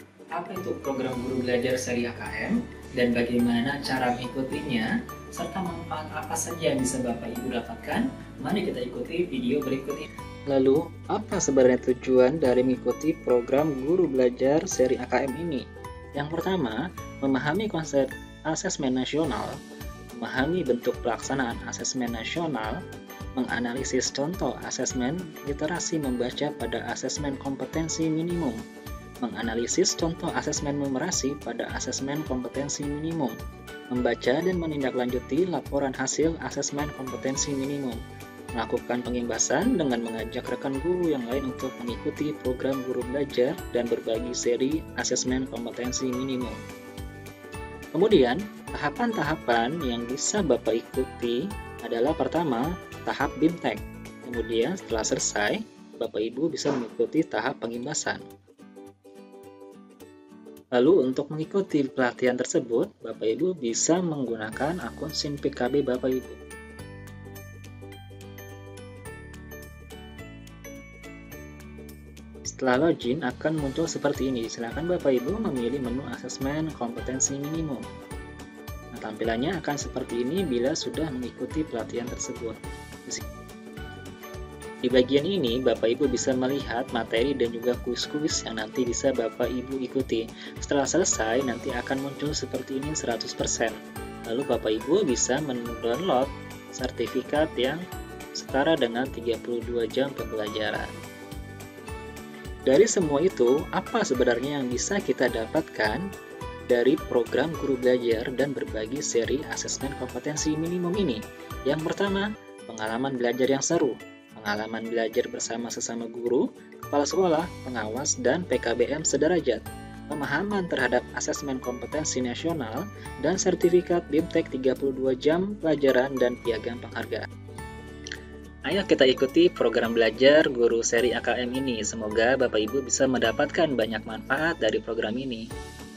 Apa itu program Guru Belajar Seri AKM dan bagaimana cara mengikutinya, serta manfaat apa saja yang bisa Bapak Ibu dapatkan? Mari kita ikuti video berikut ini. Lalu, apa sebenarnya tujuan dari mengikuti program Guru Belajar Seri AKM ini? Yang pertama, memahami konsep asesmen nasional, memahami bentuk pelaksanaan asesmen nasional, menganalisis contoh asesmen literasi membaca pada asesmen kompetensi minimum, menganalisis contoh asesmen numerasi pada asesmen kompetensi minimum, membaca dan menindaklanjuti laporan hasil asesmen kompetensi minimum, melakukan pengimbasan dengan mengajak rekan guru yang lain untuk mengikuti program guru belajar dan berbagi seri asesmen kompetensi minimum. Kemudian, tahapan-tahapan yang bisa Bapak ikuti adalah pertama, tahap BIMTEK. Kemudian setelah selesai, Bapak Ibu bisa mengikuti tahap pengimbasan. Lalu untuk mengikuti pelatihan tersebut, Bapak Ibu bisa menggunakan akun SIM PKB Bapak Ibu. Setelah login akan muncul seperti ini. Silakan Bapak Ibu memilih menu asesmen kompetensi minimum. Nah, tampilannya akan seperti ini bila sudah mengikuti pelatihan tersebut. Di bagian ini, Bapak Ibu bisa melihat materi dan juga kuis-kuis yang nanti bisa Bapak Ibu ikuti. Setelah selesai, nanti akan muncul seperti ini 100%. Lalu Bapak Ibu bisa mendownload sertifikat yang setara dengan 32 jam pembelajaran. Dari semua itu, apa sebenarnya yang bisa kita dapatkan dari program guru belajar dan berbagi seri asesmen kompetensi minimum ini? Yang pertama, pengalaman belajar yang seru, pengalaman belajar bersama sesama guru, kepala sekolah, pengawas, dan PKBM sederajat, pemahaman terhadap asesmen kompetensi nasional, dan sertifikat BIMTEK 32 jam pelajaran dan piagam penghargaan. Ayo kita ikuti program belajar guru seri AKM ini. Semoga Bapak Ibu bisa mendapatkan banyak manfaat dari program ini.